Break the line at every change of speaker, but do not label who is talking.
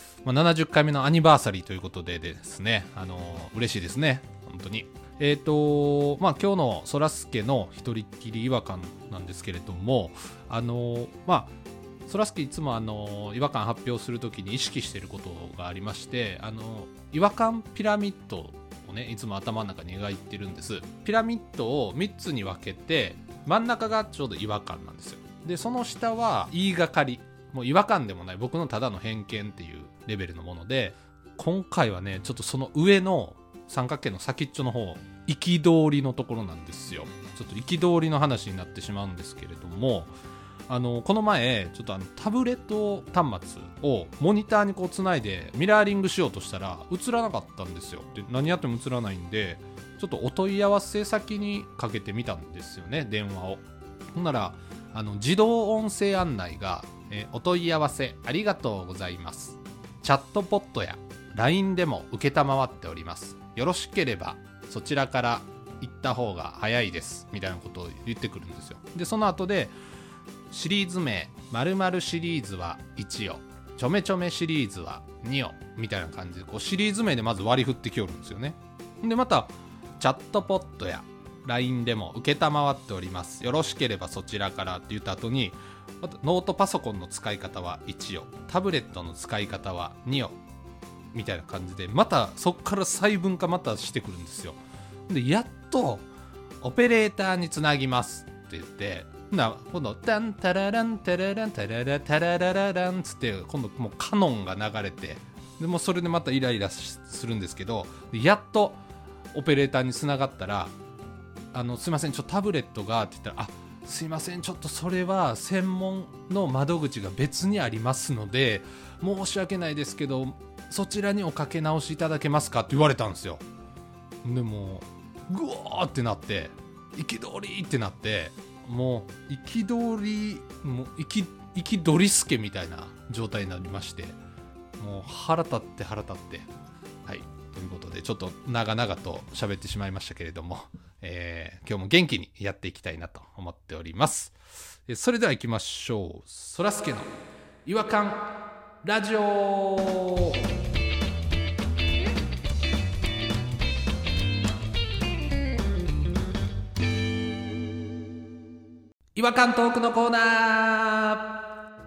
まあ、70回目のアニバーサリーということでですね、あのー嬉しいですね、本当に。えっ、とまあ、今日のそらすけの一人っきり違和感なんですけれども、あのーまあ、そらすけいつもあの違和感発表するときに意識していることがありましてあの違和感ピラミッドをねいつも頭の中に描いてるんですピラミッドを3つに分けて真ん中がちょうど違和感なんですよでその下は言いがかりもう違和感でもない僕のただの偏見っていうレベルのもので今回はねちょっとその上の三角形の先っちょの方憤りのところなんですよちょっと憤りの話になってしまうんですけれどもあのこの前ちょっとあのタブレット端末をモニターにこうつないでミラーリングしようとしたら映らなかったんですよで何やっても映らないんでちょっとお問い合わせ先にかけてみたんですよね電話をほんならあの自動音声案内が、えーお問い合わせありがとうございます」チャットポットや LINE でも承っております。よろしければそちらから行った方が早いです。みたいなことを言ってくるんですよ。で、その後でシリーズ名〇〇シリーズは1を、ちょめちょめシリーズは2を、みたいな感じでこうシリーズ名でまず割り振ってきよるんですよね。で、またチャットポットや LINE でも承っております。よろしければそちらからって言った後に、またノートパソコンの使い方は1を、タブレットの使い方は2を、みたいな感じで、またそこから細分化またしてくるんですよ。で、やっと、オペレーターにつなぎますって言って、ほな今度、タンタラランタラランタララタラララランつって、今度もうカノンが流れて、でもうそれでまたイライラしするんですけど、でやっとオペレーターにつながったら、あのすいませんちょっとタブレットがって言ったらあすいませんちょっとそれは専門の窓口が別にありますので申し訳ないですけどそちらにおかけ直しいただけますかって言われたんですよでもうぐわーってなって憤りってなってもう憤りもう憤憤りすけみたいな状態になりましてもう腹立って腹立ってはいということでちょっと長々と喋ってしまいましたけれども えー今日も元気にやっていきたいなと思っております。えーそれでは行きましょう。そらすけの違和感ラジオ違和感トークのコーナー